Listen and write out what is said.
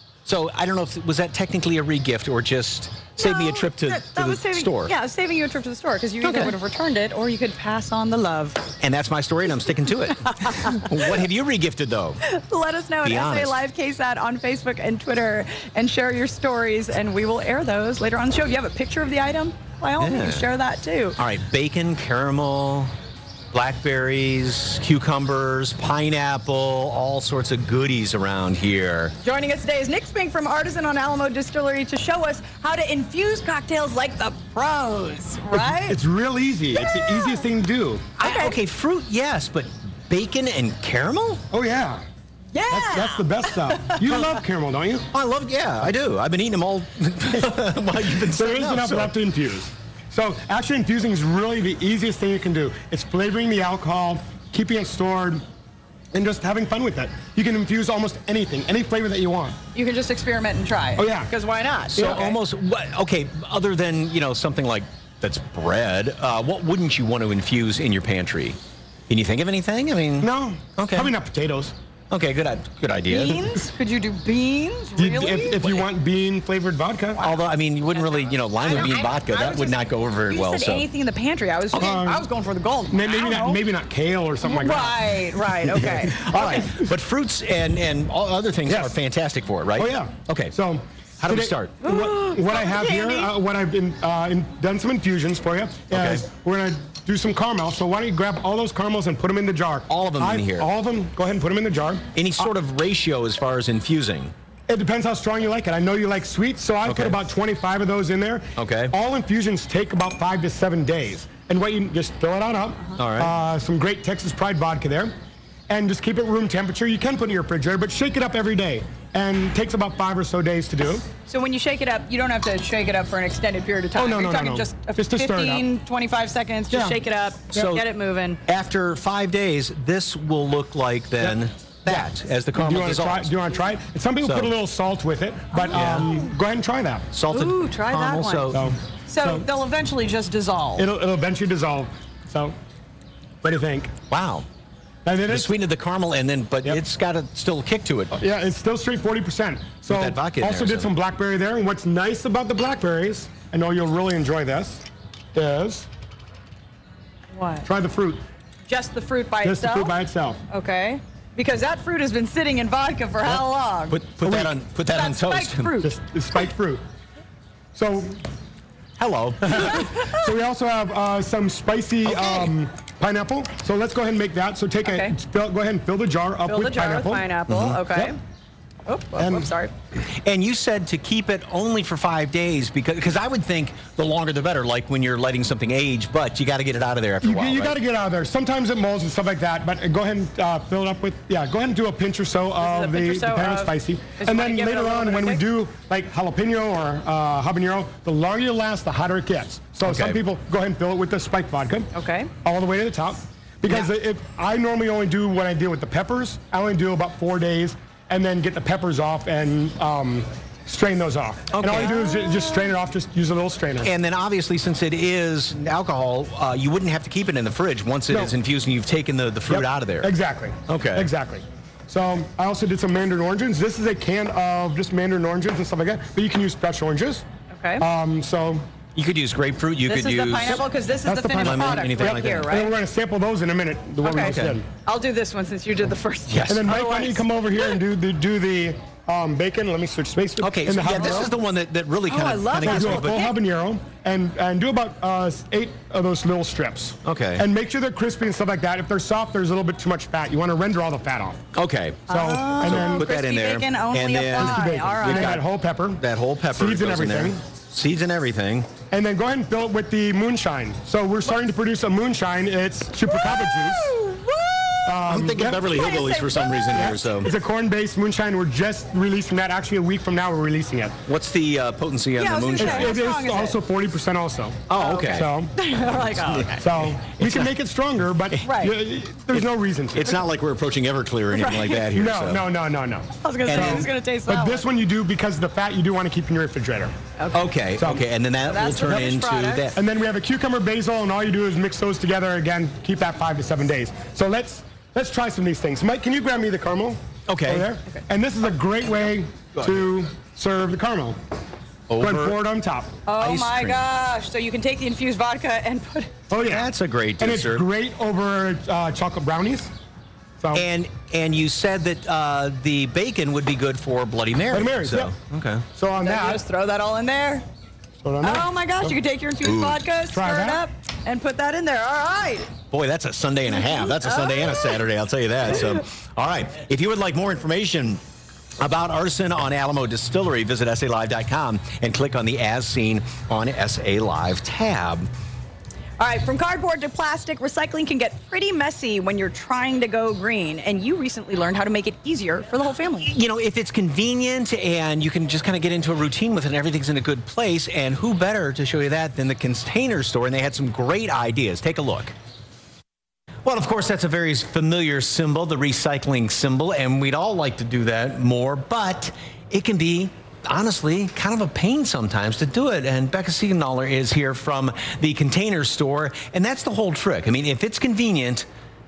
So I don't know if was that technically a regift or just save me a trip to, that- to the was saving, store. Yeah, saving you a trip to the store because you either Okay. would have returned it or you could pass on the love. And that's my story, and I'm sticking to it. what have you regifted though? Let us know at Be SA honest. Live KSAT on Facebook and Twitter and share your stories, and we will air those later on the show. If you have a picture of the item, by all means, share that too. All right, bacon, caramel, blackberries, cucumbers, pineapple, all sorts of goodies around here. Joining us today is Nick Spink from Artisan on Alamo Distillery to show us how to infuse cocktails like the pros, right? It's real easy. It's the easiest thing to do. I- okay, fruit, yes, but bacon and caramel? Oh yeah. yeah. That's, that's the best stuff. You love caramel, don't you? I love, yeah, I do. I've been eating them all while you've been There setting is up, enough so- left to infuse. So actually infusing is really the easiest thing you can do. It's flavoring the alcohol, keeping it stored, and just having fun with it. You can infuse almost anything, any flavor that you want. you can just experiment and try. it. Oh, yeah. Because why not? So Okay. almost, what, okay, other than, you know, something like that's bread, uh, what wouldn't you want to infuse in your pantry? Can you think of anything? I mean, No. Okay. Probably not potatoes. Okay, good, i- good idea. beans? Could you do beans? You- Really? If, if you want bean flavored vodka. Although, I mean, you wouldn't really, you know, lime and bean I- vodka, I that was would just- not go over very you well. said So, anything in the pantry. I was um, I was going for the gold. Maybe don't know. maybe not kale or something like that. Right, right, okay. all right. But fruits and, and all other things Yes. are fantastic for it, right? Oh yeah. Okay. So how do we start? What, what I have here, uh, what I've been uh, in, done some infusions for you. Okay. We're gonna do some caramel. So why don't you grab all those caramels and put them in the jar? All of them in here. All of them. Go ahead and put them in the jar. Any sort of ratio as far as infusing? It depends how strong you like it. I know you like sweet, so I Okay. put about 25 of those in there. Okay. All infusions take about five to seven days. And what you just fill it on up. All right. Uh, some great Texas Pride vodka there. And just keep it room temperature. You can put it in your refrigerator, but shake it up every day. And it takes about five or so days to do. So when you shake it up, you don't have to shake it up for an extended period of time. Oh, no, You're no, no, talking no. just a Just to stir it up. 15, 25 seconds. Just Yeah. shake it up, So- get it moving. After five days, this will look like then that as the Do you caramel want to try? Do you want to try it? Some people So- put a little salt with it, but um, go ahead and try that. Salted Ooh, try that one. So, So, So, they'll eventually just dissolve. it'll, it'll eventually dissolve. So, what do you think? wow. And it The is- sweeten of the caramel, and then, but Yep. it's got a still kick to it. Yeah, it's still straight 40%. So that vodka also there, did so- some blackberry there. And what's nice about the blackberries I know you'll really enjoy this, is What? try the fruit. Just the fruit by Just the itself? fruit by itself. Okay. Because that fruit has been sitting in vodka for how long? Put, put that on put that on toast. spiked fruit. Just spiked fruit. So, Hello. so we also have uh, some spicy um, pineapple. So let's go ahead and make that. So take Okay. a fill, go ahead and fill the jar up Fill with the jar pineapple. with pineapple. Mm-hmm. Okay. Yep. Oh, oh, And- I'm sorry. And you said to keep it only for five days because because I would think the longer the better, like when you're letting something age, but you got to get it out of there after You, a while. you right? got to get out of there. Sometimes it molds and stuff like that, but go ahead and uh, fill it up with, yeah, go ahead and do a pinch or so a of the, so the pan of- spicy. And then give it a later on, when we kick? do like jalapeno or uh, habanero, the longer you last, the hotter it gets. So some people go ahead and fill it with the spiked vodka. Okay. All the way to the top. Because Yeah. if I normally only do what I do with the peppers, I only do about four days and then get the peppers off and um, strain those off. Okay. And all you do is just strain it off, just use a little strainer. And then obviously, since it is alcohol, uh, you wouldn't have to keep it in the fridge once it is No. infused and you've taken the, the fruit Yep, out of there. Exactly. Okay. Exactly. So I also did some mandarin oranges. This is a can of just mandarin oranges and stuff like that, but you can use fresh oranges. Okay. Um, so You could use grapefruit. You this could is use the pineapple because this is the the finished pineapple. product Anything right like here, that. and then we're going to sample those in a minute. The one we Okay. just Okay. did. I'll do this one since you did the first. Yes. And then Mike, why don't you come over here and do the do the um, bacon? Let me switch space. with- Okay, in so the yeah, this is the one that, that really Oh, kind I of love kind that. of do a me. full But habanero and and do about uh, eight of those little strips. Okay. And make sure they're crispy and stuff like that. If they're soft, there's a little bit too much fat. You want to render all the fat off. okay, So and then put that in crispy there, bacon only and then apply. bacon. All and right. then that whole pepper. that whole pepper Seeds and goes in there. everything. Seeds and everything. And then go ahead and fill it with the moonshine. So we're starting to produce a moonshine. It's chupacabra juice. Woo! Woo! I'm thinking yep. Beverly Hillbillies for some reason here. So, It's a corn-based moonshine. We're just releasing that. Actually, a week from now, we're releasing it. what's the uh, potency of Yeah, the moonshine? say, How It is is also 40% also. oh, okay. So, like, oh, okay. so we can make it stronger, but Right. y- there's no reason to. It's not like we're approaching Everclear or anything like that here. no, so. no, no, no, no. I was gonna And say then- it's gonna taste But this one you do because of the fat you do want to keep in your refrigerator. Okay, So- okay, and then that will turn into product. that. And then we have a cucumber basil, and all you do is mix those together again. Keep that five to seven days. So let's let's try some of these things. Mike, can you grab me the caramel? Okay. Over there. And this is a great way to serve the caramel. Go ahead and Over- pour it on top. oh ice my cream. gosh! So you can take the infused vodka and put. Oh yeah, That's a great and it's great over uh, chocolate brownies. So And and you said that uh, the bacon would be good for Bloody Mary. Bloody Marys, so, yep. Okay. so on Then that, you just throw that all in there. put it on there. Oh my gosh! You can take your infused vodka, stir Try it up, and put that in there. All right. Boy, that's a sundae and a half. That's a Sunday and a Saturday, I'll tell you that. So, all right. If you would like more information about Artisan on Alamo Distillery, visit salive.com and click on the As Seen on SA Live tab. All right, from cardboard to plastic, recycling can get pretty messy when you're trying to go green. And you recently learned how to make it easier for the whole family. You know, if it's convenient and you can just kind of get into a routine with it and everything's in a good place, and who better to show you that than the container store? And they had some great ideas. Take a look. Well, of course, that's a very familiar symbol, the recycling symbol, and we'd all like to do that more, but it can be honestly kind of a pain sometimes to do it. And Becca Siegenthaler is here from the container store, and that's the whole trick. I mean, if it's convenient,